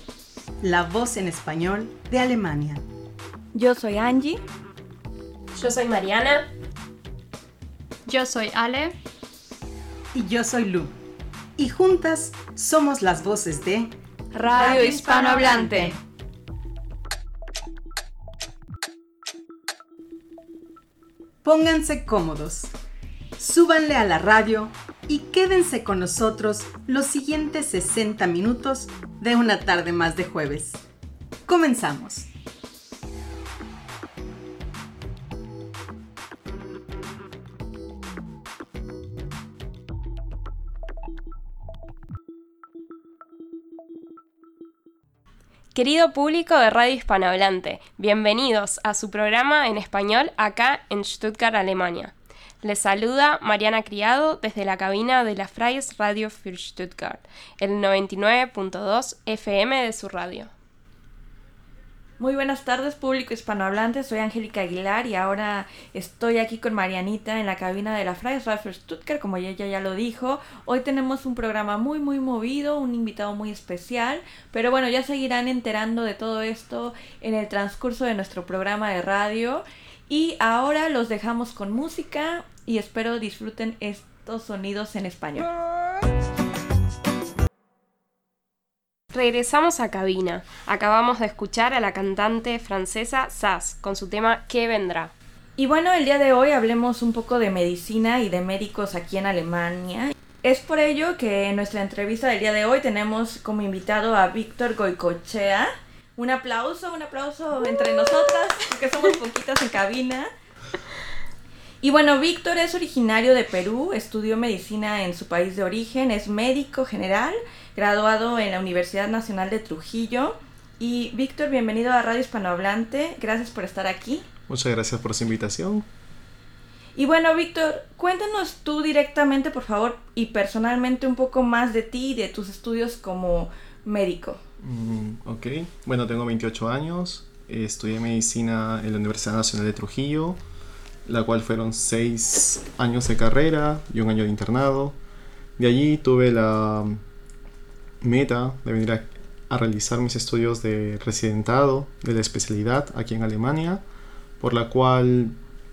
la voz en español de Alemania. Yo soy Angie. Yo soy Mariana. Yo soy Ale. Y yo soy Lu. Y juntas somos las voces de Radio Hispanohablante. Pónganse cómodos, súbanle a la radio y quédense con nosotros los siguientes 60 minutos de una tarde más de jueves. Comenzamos. Querido público de Radio Hispanohablante, bienvenidos a su programa en español acá en Stuttgart, Alemania. Les saluda Mariana Criado desde la cabina de la Freies Radio für Stuttgart, el 99.2 FM de su radio. Muy buenas tardes, público hispanohablante. Soy Angélica Aguilar y ahora estoy aquí con Marianita en la cabina de la Freies Radio für Stuttgart, como ella ya lo dijo. Hoy tenemos un programa muy, muy movido, un invitado muy especial, pero bueno, ya seguirán enterando de todo esto en el transcurso de nuestro programa de radio. Y ahora los dejamos con música y espero disfruten estos sonidos en español. Regresamos a cabina. Acabamos de escuchar a la cantante francesa Sass con su tema ¿Qué vendrá? Y bueno, el día de hoy hablemos un poco de medicina y de médicos aquí en Alemania. Es por ello que en nuestra entrevista del día de hoy tenemos como invitado a Víctor Goicochea. Un aplauso, un aplauso entre nosotras, porque somos poquitas en cabina. Y bueno, Víctor es originario de Perú, estudió medicina en su país de origen, es médico general, graduado en la Universidad Nacional de Trujillo. Y Víctor, bienvenido a Radio Hispanohablante, gracias por estar aquí. Muchas gracias por su invitación. Y bueno, Víctor, cuéntanos tú directamente, por favor, y personalmente un poco más de ti y de tus estudios como médico. Mm, ok, bueno, tengo 28 años, estudié medicina en la Universidad Nacional de Trujillo, la cual fueron 6 años de carrera y un año de internado. De allí tuve la meta de venir a, a realizar mis estudios de residentado de la especialidad aquí en Alemania, por la cual